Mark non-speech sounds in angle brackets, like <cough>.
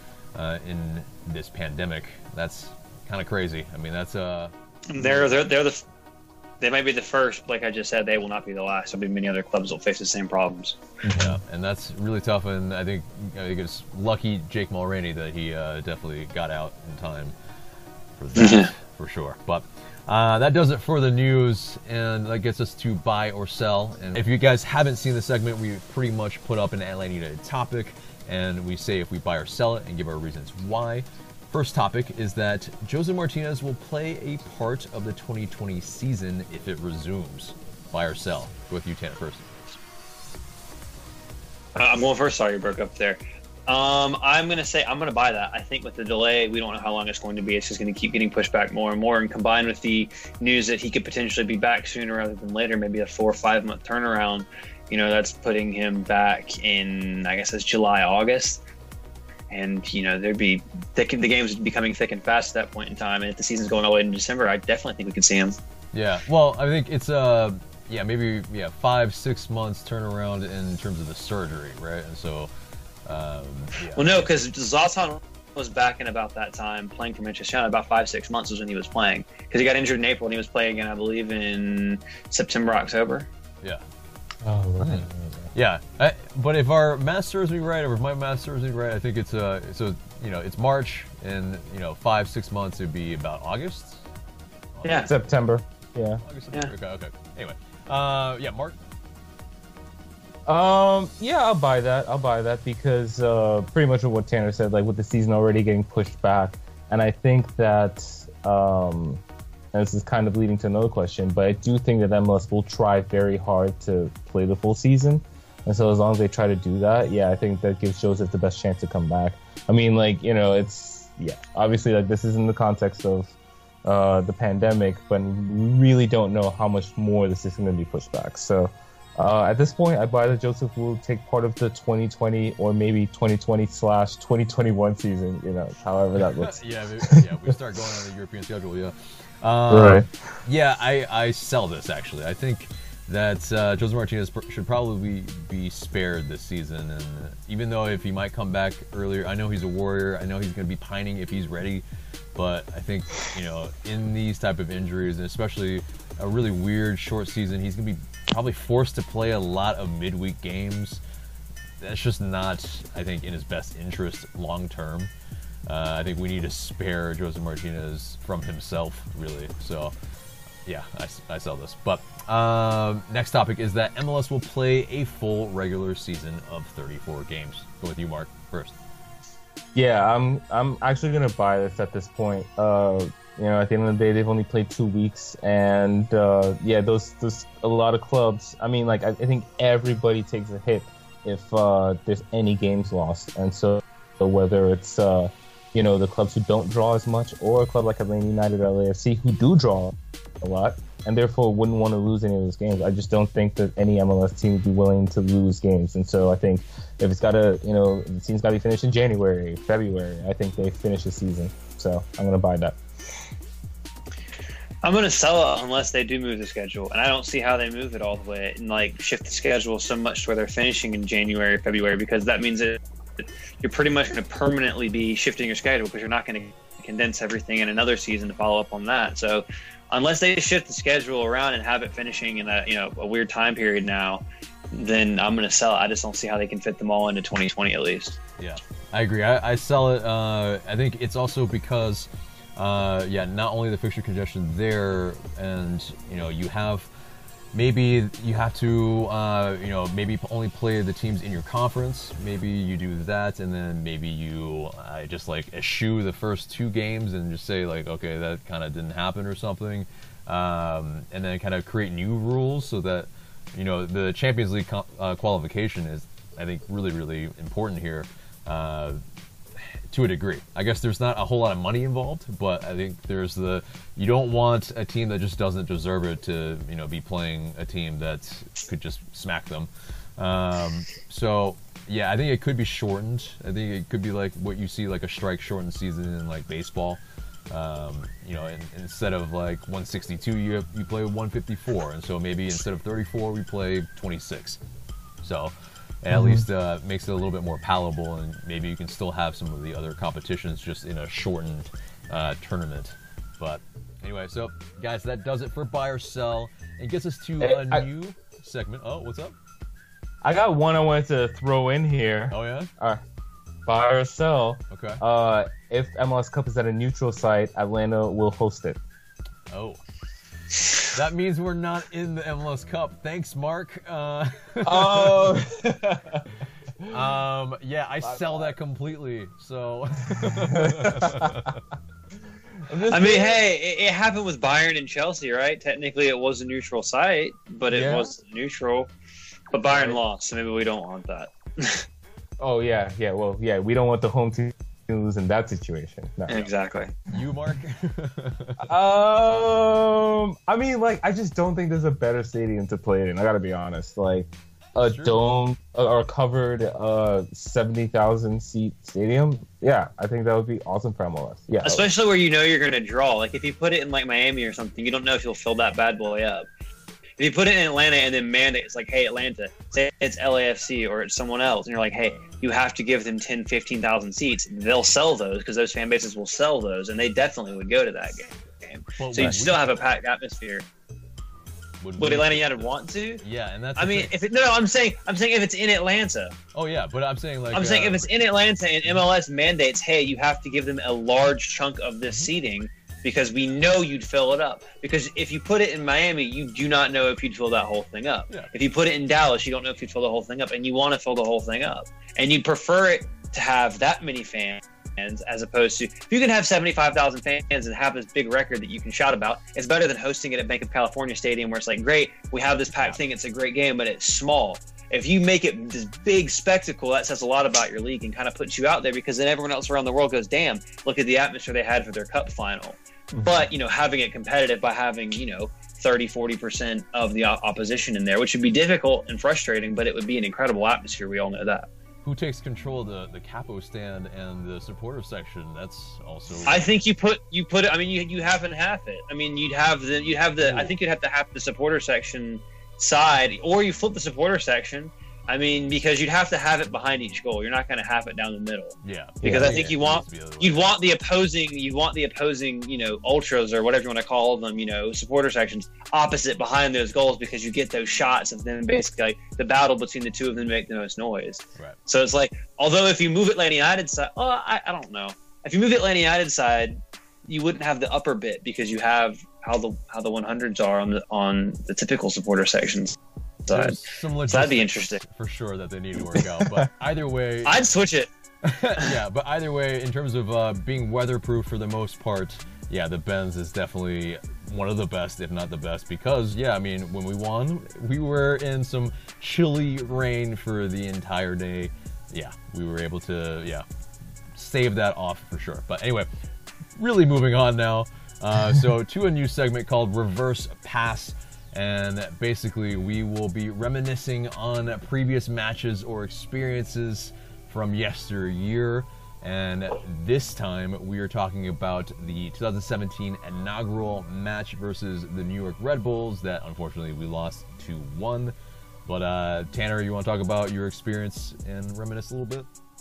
uh, in this pandemic. That's kind of crazy. I mean, that's uh, They're they're they're the they might be the first. Like I just said, they will not be the last. There'll be many other clubs that will face the same problems. yeah, and that's really tough. And I think I think it's lucky Jake Mulraney that he uh, definitely got out in time for that for sure. But uh, that does it for the news, and that gets us to buy or sell. And if you guys haven't seen the segment, we pretty much put up an Atlanta United topic, and we say if we buy or sell it and give our reasons why. First topic is that Josef Martinez will play a part of the 2020 season if it resumes. Buy or sell? Go with you, Tanner, first. Uh, I'm going first. Sorry, you broke up there. Um, I'm gonna say I'm gonna buy that. I think with the delay, we don't know how long it's going to be. It's just gonna keep getting pushed back more and more. And combined with the news that he could potentially be back sooner rather than later, maybe a four or five month turnaround, you know, that's putting him back in I guess it's July, August. And you know, there'd be thick. The games would be coming thick and fast at that point in time. And if the season's going all the way into December, I definitely think we could see him. Yeah, well, I think it's uh, yeah, maybe yeah, five six months turnaround in terms of the surgery, right? And so, um, yeah. Well, no, because Zlatan was back in about that time playing for Manchester United. About five, six months was when he was playing because he got injured in April and he was playing again, I believe, in September, October. yeah, Oh, right. yeah. I, but if our math serves me right, or if my math serves me right, I think it's uh, so you know, it's March, and you know, five six months would be about August. Yeah. September. Yeah. August, Yeah. Okay, okay. Anyway, uh, yeah, Mark. Um, yeah, I'll buy that. I'll buy that because uh, pretty much what Tanner said, like with the season already getting pushed back, and I think that um, and this is kind of leading to another question, but I do think that MLS will try very hard to play the full season, and so as long as they try to do that, yeah, I think that gives Josef the best chance to come back. I mean, like you know, it's yeah, obviously like this is in the context of uh, the pandemic, but we really don't know how much more this is going to be pushed back. So. Uh, at this point, I buy that Josef will take part of the 2020 or maybe 2020 slash 2021 season. You know, however that looks. <laughs> yeah, we- <laughs> yeah. We start going on the European schedule. Yeah. Um, Yeah, I, I sell this actually. I think that uh, Josef Martinez pr- should probably be spared this season. And uh, even though if he might come back earlier, I know he's a warrior. I know he's going to be pining if he's ready. But I think you know, in these type of injuries, and especially a really weird short season, he's going to be probably forced to play a lot of midweek games. That's just not, I think, in his best interest long term. Uh, I think we need to spare Josef Martinez from himself, really. So Yeah, I, I saw this. But um, next topic is that MLS will play a full regular season of 34 games. Go with you, Mark, first. Yeah, I'm I'm actually gonna buy this at this point. Uh, you know, at the end of the day, they've only played two weeks, and uh, yeah, those those a lot of clubs. I mean, like I, I think everybody takes a hit if uh, there's any games lost, and so, whether it's uh, you know the clubs who don't draw as much, or a club like Atlanta United or LAFC who do draw a lot, and therefore wouldn't want to lose any of those games. I just don't think that any MLS team would be willing to lose games, and so I think if it's got to, you know, the team's got to be finished in January, February, I think they finish the season. So I'm gonna buy that. I'm going to sell it unless they do move the schedule, and I don't see how they move it all the way and like shift the schedule so much to where they're finishing in January, or February, because that means that you're pretty much going to permanently be shifting your schedule because you're not going to condense everything in another season to follow up on that. So unless they shift the schedule around and have it finishing in a you know a weird time period now, then I'm going to sell it. I just don't see how they can fit them all into 2020 at least. Yeah, I agree. I, I sell it. Uh, I think it's also because uh, yeah, not only the fixture congestion there, and you know you have maybe you have to uh, you know maybe only play the teams in your conference. Maybe you do that, and then maybe you uh, just like eschew the first two games and just say like, okay, that kind of didn't happen or something, um, and then kind of create new rules so that you know the Champions League co- uh, qualification is I think really really important here. To a degree. I guess there's not a whole lot of money involved, but I think there's the you don't want a team that just doesn't deserve it to you know be playing a team that could just smack them. Um, so yeah, I think it could be shortened. I think it could be like what you see like a strike shortened season in like baseball. Um, you know, and, instead of like 162, you have, you play 154, and so maybe instead of 34, we play 26. So at mm-hmm. least uh, makes it a little bit more palatable, and maybe you can still have some of the other competitions just in a shortened uh, tournament. But anyway, so guys, that does it for buy or sell, and gets us to hey, a I, new segment. Oh, what's up? I got one I wanted to throw in here. Oh yeah. All right. Buy or sell. Okay. Uh, if MLS Cup is at a neutral site, Atlanta will host it. Oh. That means we're not in the MLS Cup. Thanks, Mark. Uh, oh. <laughs> um, yeah, I sell that completely. So. <laughs> I mean, hey, it, it, happened with Bayern and Chelsea, right? Technically, it was a neutral site, but it yeah. was neutral. But Bayern right. lost, so maybe we don't want that. <laughs> oh yeah, yeah. Well, yeah, we don't want the home team lose in that situation. No. Exactly. You, Mark? <laughs> um, I mean, like, I just don't think there's a better stadium to play in. I gotta be honest. Like, a sure. dome or a covered uh 70,000 seat stadium. Yeah, I think that would be awesome for MLS. Yeah. Especially where you know you're going to draw. Like if you put it in like Miami or something, you don't know if you'll fill that bad boy up. If you put it in Atlanta and then mandate, it's like, hey, Atlanta, say it's LAFC or it's someone else, and you're like, hey, you have to give them 10, 15,000 seats. They'll sell those because those fan bases will sell those, and they definitely would go to that game. Well, so you still have a packed atmosphere. Would, would Atlanta United want to? Yeah, and that's. I mean, if it, no, I'm saying, I'm saying if it's in Atlanta. Oh yeah, but I'm saying like. I'm uh, saying if it's in Atlanta and MLS mandates, hey, you have to give them a large chunk of this mm-hmm. seating because we know you'd fill it up. Because if you put it in Miami, you do not know if you'd fill that whole thing up. Yeah. If you put it in Dallas, you don't know if you'd fill the whole thing up, and you want to fill the whole thing up, and you'd prefer it to have that many fans as opposed to if you can have 75,000 fans and have this big record that you can shout about, it's better than hosting it at Banc of California Stadium where it's like, great, we have this packed thing, it's a great game, but it's small. If you make it this big spectacle, that says a lot about your league and kind of puts you out there because then everyone else around the world goes, damn, look at the atmosphere they had for their cup final. Mm-hmm. But, you know, having it competitive by having, you know, 30, 40% of the opposition in there, which would be difficult and frustrating, but it would be an incredible atmosphere. We all know that. Who takes control of the, the capo stand and the supporter section? That's also. I think you put you put it. I mean, you you have and half it. I mean, you'd have the you'd have the. I think you'd have to have the supporter section side, or you flip the supporter section I mean, because you'd have to have it behind each goal. You're not going to have it down the middle. Yeah. Because yeah, I think yeah, you want you'd want the opposing you want the opposing you know ultras or whatever you want to call them you know supporter sections opposite behind those goals because you get those shots and then basically like, the battle between the two of them make the most noise. Right. So it's like although if you move Atlanta United side, oh I, I don't know if you move Atlanta United side you wouldn't have the upper bit because you have how the how the 100s are on the on the typical supporter sections side. There's some So that'd be logistics interesting. for sure that they need to work out. But <laughs> either way, I'd switch it. <laughs> yeah, but either way, in terms of uh, being weatherproof for the most part, yeah, the Benz is definitely one of the best, if not the best, because yeah, I mean, when we won, we were in some chilly rain for the entire day. Yeah, we were able to yeah save that off for sure. But anyway, really moving on now. Uh, so <laughs> to a new segment called Reverse Pass. And basically, we will be reminiscing on previous matches or experiences from yesteryear. And this time, we are talking about the 2017 inaugural match versus the New York Red Bulls that unfortunately we lost 2 1. But uh, Tanner, you want to talk about your experience and reminisce a little bit?